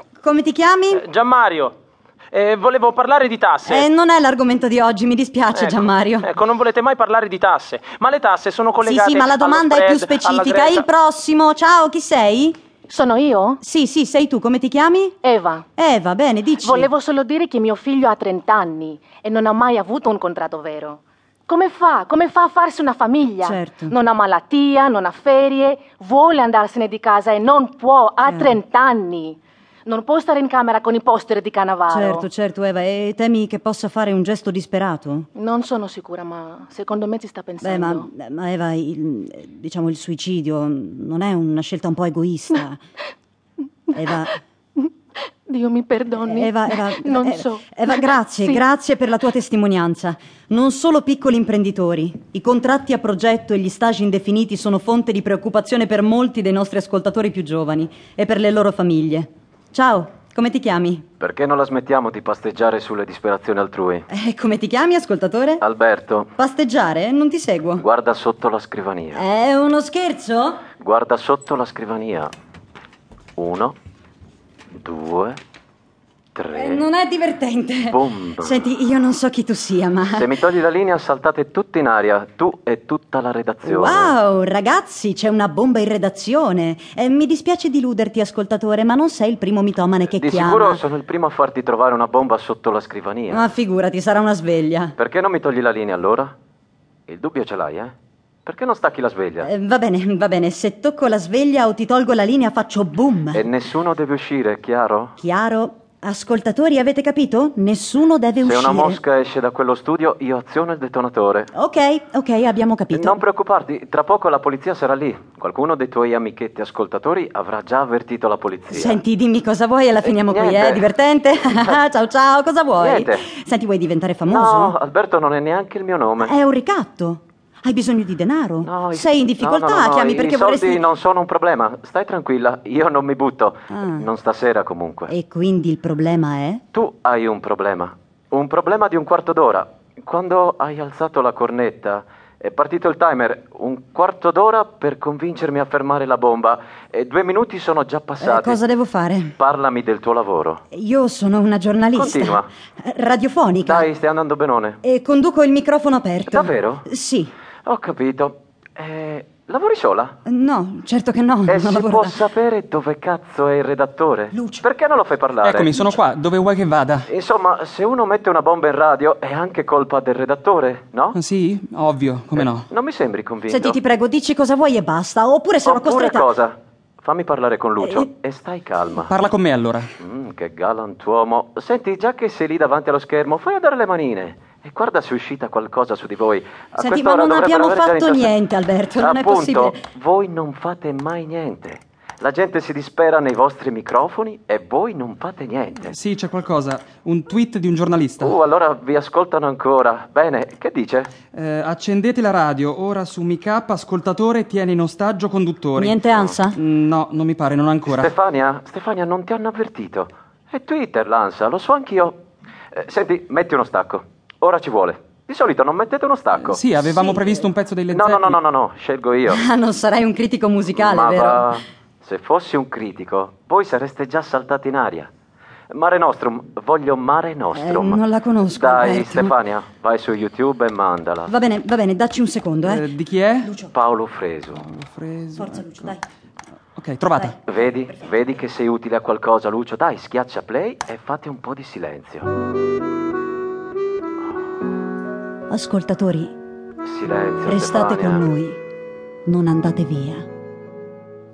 Come ti chiami? Eh, Gianmario. Eh, volevo parlare di tasse. Eh, non è l'argomento di oggi, mi dispiace Ecco, Gianmario. Ecco, non volete mai parlare di tasse. Ma le tasse sono Sì, collegate sì, ma la allo domanda è più spread, alla specifica. Grecia. Il prossimo, ciao, chi sei? Sono io? Sì, sì, sei tu, come ti chiami? Eva. Eva, bene, dici. Volevo solo dire che mio figlio ha 30 anni e non ha mai avuto un contratto vero. Come fa? Come fa a farsi una famiglia? Certo. Non ha malattia, non ha ferie, vuole andarsene di casa e non può, ha Chiaro. 30 anni. Non può stare in camera con i poster di Cannavaro. Certo, certo, Eva, e temi che possa fare un gesto disperato? Non sono sicura, ma secondo me ci sta Beh, pensando. ma, ma Eva, il- eh, diciamo il suicidio non è una scelta un po' egoista. Eva, Dio mi perdoni. Eva, Eva, non Eva- so. Eva, grazie, Sì. grazie per la tua testimonianza. Non solo piccoli imprenditori, i contratti a progetto e gli stage indefiniti sono fonte di preoccupazione per molti dei nostri ascoltatori più giovani e per le loro famiglie. Ciao, come ti chiami? Perché non la smettiamo di pasteggiare sulle disperazioni altrui? Eh, come ti chiami, ascoltatore? Alberto, Pasteggiare? Non ti seguo. guarda sotto la scrivania. È uno scherzo? Guarda sotto la scrivania. Uno, due, tre. Eh, Non è divertente. Bomba. Senti, io non so chi tu sia, ma. Se mi togli la linea, saltate tutti in aria, tu e tutta la redazione. Wow, ragazzi, c'è una bomba in redazione. Eh, mi dispiace diluderti, ascoltatore, ma non sei il primo mitomane che Di chiama. sicuro sono il primo a farti trovare una bomba sotto la scrivania. Ma figurati, sarà una sveglia. Perché non mi togli la linea allora? Il dubbio ce l'hai, eh? Perché non stacchi la sveglia? Eh, va bene, va bene, se tocco la sveglia o ti tolgo la linea faccio boom. E nessuno deve uscire, chiaro? Chiaro? Ascoltatori, avete capito? Nessuno deve Se uscire. una mosca esce da quello studio, io aziono il detonatore. Ok, ok, abbiamo capito. Non preoccuparti, tra poco la polizia sarà lì. Qualcuno dei tuoi amichetti ascoltatori avrà già avvertito la polizia. Senti, dimmi cosa vuoi e la finiamo qui, eh. niente. eh? Divertente? ciao ciao, cosa vuoi? Niente. Senti, vuoi diventare famoso? No, Alberto non è neanche il mio nome. È un ricatto. Hai bisogno di denaro. No, i- Sei in difficoltà, no, no, no, chiami i- perché i soldi vorresti. non sono un problema. Stai tranquilla, io non mi butto. Ah. Eh. Non stasera comunque. E quindi il problema è? eh, Tu hai un problema. Un problema di un quarto d'ora. Quando hai alzato la cornetta è partito il timer. Un quarto d'ora per convincermi a fermare la bomba. E due minuti sono già Eh, passati. cosa devo fare? Parlami del tuo lavoro. Io sono una giornalista. Continua. Eh, Radiofonica. Dai, stai andando benone. E conduco il microfono aperto. Davvero? Sì. Ho capito. Eh, lavori sola? No, certo che no. E non Eh, si lavoro può da- sapere dove cazzo è il redattore? Lucio. Perché non lo fai parlare? Eccomi, sono qua, dove vuoi che vada? Insomma, se uno mette una bomba in radio è anche colpa del redattore, no? Eh, Ah, Sì, ovvio, come no? Non mi sembri convinto. Senti, ti prego, dici cosa vuoi e basta. Oppure sono Oppure costretta. cosa? Fammi parlare con Lucio Eh. e stai calma. Parla con me allora. Mm, che galantuomo. Senti, già che sei lì davanti allo schermo, fai a dare le manine. E guarda se è uscita qualcosa su di voi. A Senti, ma quest'ora non dovrebbero abbiamo aver già fatto intercettato- niente, Alberto, non è Appunto, possibile. voi non fate mai niente. La gente si dispera nei vostri microfoni e voi non fate niente. Sì, c'è qualcosa. Un tweet di un giornalista. Uh, allora vi ascoltano ancora. Bene, che dice? Eh, accendete la radio, ora su MK, ascoltatore tiene in ostaggio conduttori. Mm, Niente ansa? No, non mi pare, non ancora. Stefania, Stefania, non ti hanno avvertito. È Twitter, Lanza, lo so anch'io. Eh, senti, metti uno stacco. Ora ci vuole. Di solito non mettete uno stacco. Sì, avevamo previsto un pezzo dei ecco. No, Led no, no, Zeppelin. no, no, no, scelgo io. Ah, non sarai un critico musicale, Ma vero? va, se fossi un critico, voi sareste già saltati in aria. Mare Nostrum, voglio Mare Nostrum. Eh, non la conosco, Dai, Alberto. Stefania, vai su YouTube e mandala. Va bene, va bene, dacci un secondo, eh. Eh, di chi è? Paolo Fresu. Ho preso, Forza, ecco. Lucio, dai. Ok, trovata. Dai. Vedi, vedi che sei utile a qualcosa, Lucio. Dai, schiaccia play e fate un po' di silenzio. Ascoltatori, Silenzio. restate Stefania. con noi. Non andate via.